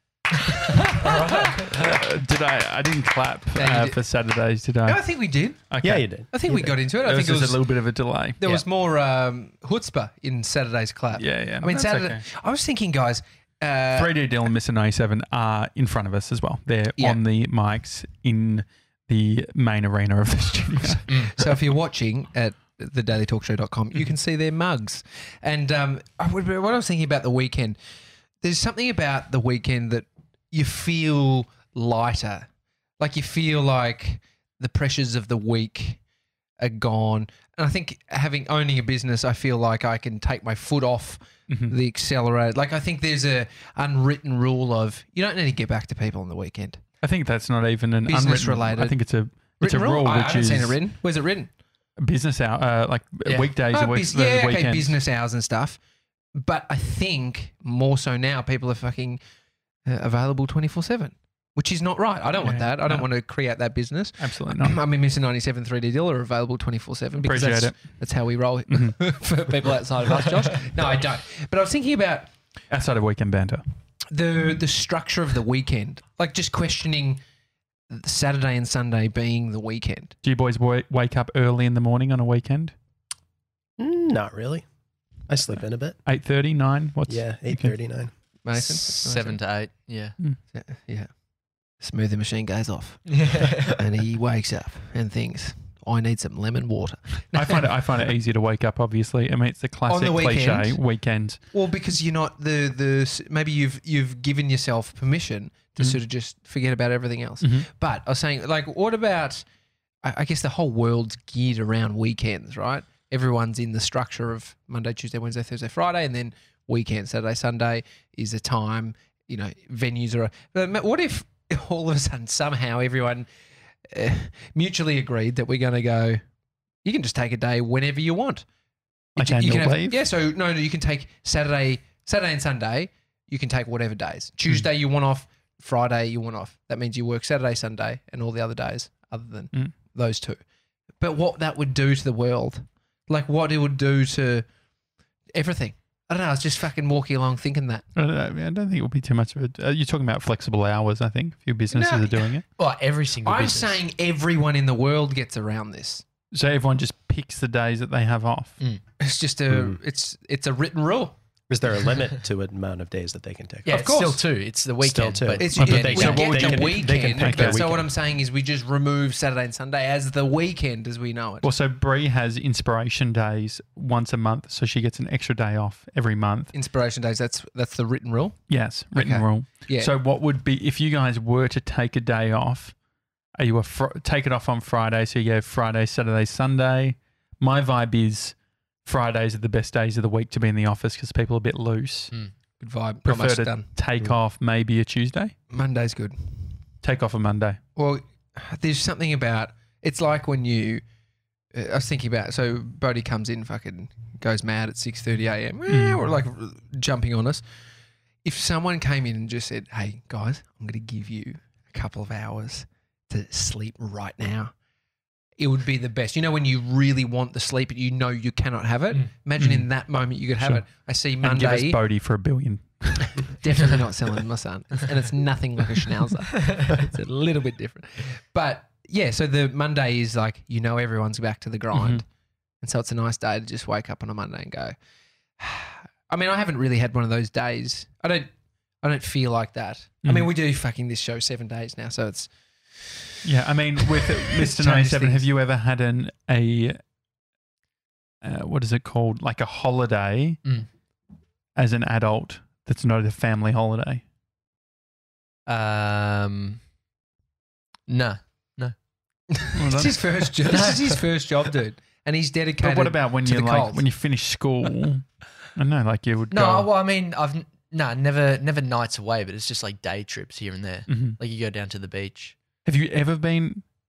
Uh, did I? I didn't clap Yeah, you uh, did. for Saturdays, did No, I? I think we did. Okay. Yeah, you did. I think we got into it. There I was think it just was a little bit of a delay. there was more um, chutzpah in Saturday's clap. Yeah, yeah. I mean, That's Saturday. okay. I was thinking, guys. Uh, 3D Dylan, Mr. 97 are in front of us as well. They're Yeah. on the mics in the main arena of the studio. so if you're watching at thedailytalkshow.com, you Mm-hmm. can see their mugs. And um, I would- what I was thinking about the weekend, there's something about the weekend that you feel lighter. Like you feel like the pressures of the week are gone. And I think having owning a business, I feel like I can take my foot off Mm-hmm. the accelerator. Like I think there's a unwritten rule of you don't need to get back to people on the weekend. I think that's not even an Business unwritten- I related. think it's a it's a Written rule, I, I which haven't is seen it written. Where's it written? business hour, uh, like Yeah. weekdays Oh, and weeks, bus- yeah, okay, weekends. business hours and stuff. But I think more so now, people are fucking uh, available twenty four seven, which is not right. I don't want Yeah, that. I don't no. want to create that business. Absolutely not. I mean, Mr. 97 3D Dealer are available 24 7 because Appreciate Mm-hmm. that's, that's how we roll for people outside of us, Josh. No, I don't. But I was thinking about Outside of weekend banter. the the structure of the weekend, like just questioning Saturday and Sunday being the weekend. Do you boys wa- wake up early in the morning on a weekend? Mm, Not really. I sleep in a bit. 8.30, 9? What's Yeah, eight thirty-nine. Mason? Seven to eight. Yeah. Yeah. Smooth the machine goes off. and he wakes up and thinks, I need some lemon water. I find it. I find it easier to wake up. Obviously, I mean it's the classic cliche weekend. weekend. Well, because you're not the the maybe you've you've given yourself permission to Mhm. sort of just forget about everything else. Mhm. But I was saying, like, what about? I, I guess the whole world's geared around weekends, right? Everyone's in the structure of Monday, Tuesday, Wednesday, Thursday, Friday, and then weekend, Saturday, Sunday is a time. You know, venues are. a- But ma- what if all of a sudden somehow everyone uh, mutually agreed that we're going to go? You can just take a day whenever you want. Like You- you annual can have- leave? yeah. So no, no, you can take Saturday, Saturday and Sunday. You can take whatever days. Hmm. Tuesday you want off. Friday you want off. That means you work Saturday, Sunday, and all the other days other than Hmm. Mm. those two. But what that would do to the world, like what it would do to everything. I don't know. I was just fucking walking along thinking that. I don't, know, I mean, I don't think it'll be too much of it. Uh, you're talking about flexible hours. I think a few businesses No. are doing it. Well, every single. I'm business. saying everyone in the world gets around this. So everyone just picks the days that they have off. It's just a Hmm. it's it's a written rule. Is there a limit to an amount of days that they can take? Yeah, Of it's still course. two. It's the weekend. two. But It's But yeah, they we can- get they the can- they weekend. can but pick their So what weekend. I'm saying is we just remove Saturday and Sunday as the weekend as we know it. Also, Brie has inspiration days once a month, so she gets an extra day off every month. Inspiration days. That's that's the written rule. Yes, written Okay. rule. Yeah. So, what would be if you guys were to take a day off? Are you a fr- take it off on Friday? So you go Friday, Saturday, Sunday. My vibe is Fridays are the best days of the week to be in the office because people are a bit loose. good vibe. Not Prefer much to Mm, done. Mm. take off maybe a Tuesday, Monday's good. take off a Monday. Well, there's something about it's like when you. uh, I was thinking about so Bodie comes in, fucking goes mad at six thirty a.m. Mm. Or like r- jumping on us. If someone came in and just said, "Hey guys, I'm going to give you a couple of hours to sleep right now," it would be the best. You know when you really want the sleep and you know you cannot have it. Imagine in that moment you could have Mm. Sure. it. I see And give us Monday Bodie for a billion. definitely not selling my son, and it's nothing like a schnauzer. it's a little bit different, but yeah. So the Monday is like you know everyone's back to the grind, Mm-hmm. and so it's a nice day to just wake up on a Monday and go. I mean, I haven't really had one of those days. I don't. I don't feel like that. I mean, Mhm. we do fucking this show seven days now, so it's Yeah, I mean, with Mr. Change 97, have things. you ever had an a uh, what is it called? Like a holiday Mm. as an adult that's not a family holiday. Um. No. Well, it's that's- his first job. this is his first job, dude, and he's dedicated. but what about when to you the like cold. when you finish school? I know, like you would No. go. Well, I mean, I've n- no never never nights away, but it's just like day trips here and Mm. there. Mhm. Like you go down to the beach. Have you ever been